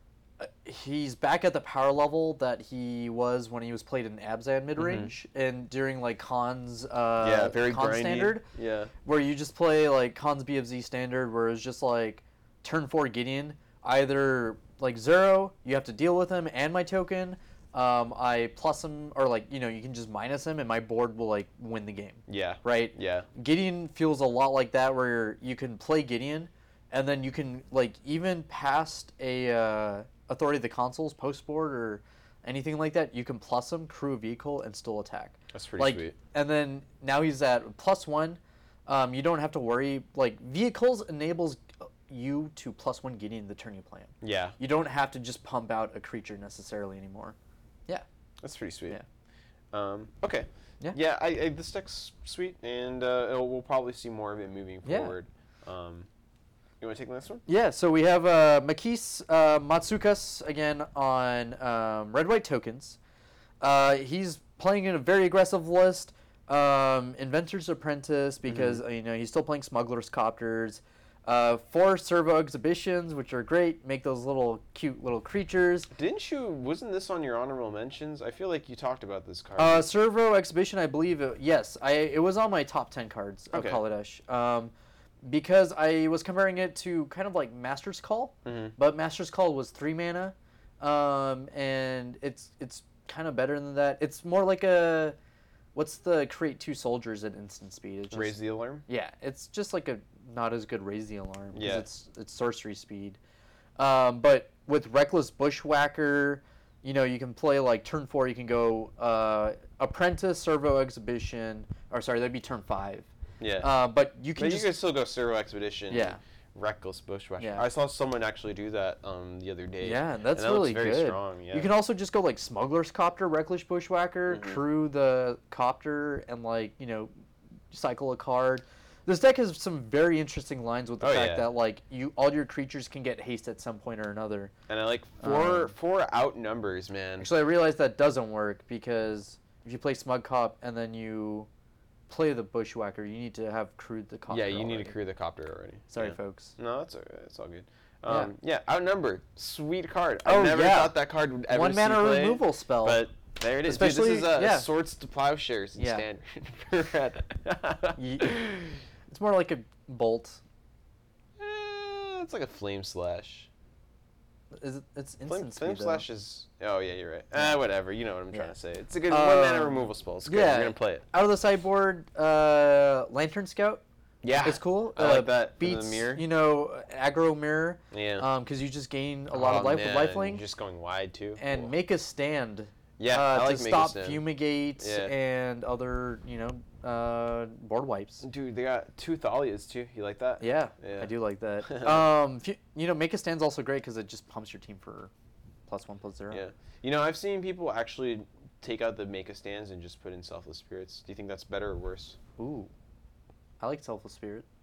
uh, he's back at the power level that he was when he was played in Abzan mid range and during like Khan's uh, Mm-hmm. yeah. Very Khan grindy. standard, Yeah. where you just play like Khan's B of Z standard, where it's just like turn four Gideon, either like zero, you have to deal with him and my token. Um, I plus him, or like, you know, you can just minus him, and my board will like win the game Yeah. right? Yeah. Gideon feels a lot like that, where you can play Gideon, and then you can like even past a uh, authority of the consoles post board or anything like that, you can plus him crew vehicle and still attack. That's pretty like, sweet. And then now he's at plus one. Um, you don't have to worry. Like vehicles enables you to plus one Gideon the turn you play him. Yeah. You don't have to just pump out a creature necessarily anymore. Yeah. That's pretty sweet. Yeah. Um, okay. Yeah. Yeah. I, I, this deck's sweet, and uh, it'll- we'll probably see more of it moving Yeah. forward. Um, you want to take the next one? Yeah, so we have uh, Makis uh, Matsukas again on um, red white tokens. Uh, he's playing in a very aggressive list. Um, Inventor's Apprentice because uh, you know he's still playing Smuggler's Copters. Uh, four servo exhibitions, which are great. Make those little cute little creatures. Didn't you? Wasn't this on your honorable mentions? I feel like you talked about this card. Uh, servo exhibition, I believe. uh, yes, I it was on my top ten cards of Okay. Kaladesh. Um, because I was comparing it to kind of like Master's Call, but Master's Call was three mana, um, and it's it's kind of better than that. It's more like a what's the create two soldiers at instant speed? It's just, Raise the alarm. yeah, it's just like a not as good raise the alarm because Yeah. it's it's sorcery speed. Um, but with reckless bushwhacker, you know you can play like turn four. You can go uh, apprentice servo exhibition, or sorry, that'd be turn five. Yeah. Uh, but you can but just you can still go Servo Expedition. Yeah. reckless bushwhacking. Yeah. I saw someone actually do that um, the other day. Yeah, and that's that looks really very good. strong, yeah. Mm-hmm. You can also just go like smuggler's copter, reckless bushwhacker, crew the copter, and like you know, cycle a card. This deck has some very interesting lines with the Oh, fact yeah. that like you all your creatures can get haste at some point or another. And I like four Um, four out numbers, man. Actually, I realized that doesn't work because if you play smug cop and then you play the bushwhacker, you need to have crewed the copter. yeah, you need already. to crew the copter already. Sorry, yeah. folks. No, that's all right. It's all good. Yeah. Um, yeah. outnumber. Sweet card. I Oh, never yeah. thought that card would ever One see mana play, removal spell. But there it is. Dude, Especially- this is uh, yeah. swords to plowshares in Yeah. standard. Red. Ye- it's more like a bolt. Eh, it's like a flame slash. Is it, it's Flame, instant flame speed, though. slash is. Oh yeah, you're right. Yeah. Ah, whatever. You know what I'm Yeah. trying to say. It's a good one mana Um, removal spell. It's good. yeah. We're gonna play it. Out of the sideboard, uh, Lantern Scout Yeah. is cool. I uh, like that. for Beats, the mirror. you know, aggro mirror, yeah. um, because you just gain a lot of Oh, life man, with lifelink. Just going wide too. and Cool. make a stand yeah, uh, I like to Mega stop Stand. fumigate Yeah. and other you know uh, board wipes. Dude, they got two Thalias too. You like that? Yeah, Yeah. I do like that. um, fu- you know, make a stand's also great because it just pumps your team for plus one plus zero. Yeah. You know, I've seen people actually take out the make a stands and just put in selfless spirits. Do you think that's better or worse? Ooh, I like selfless spirit.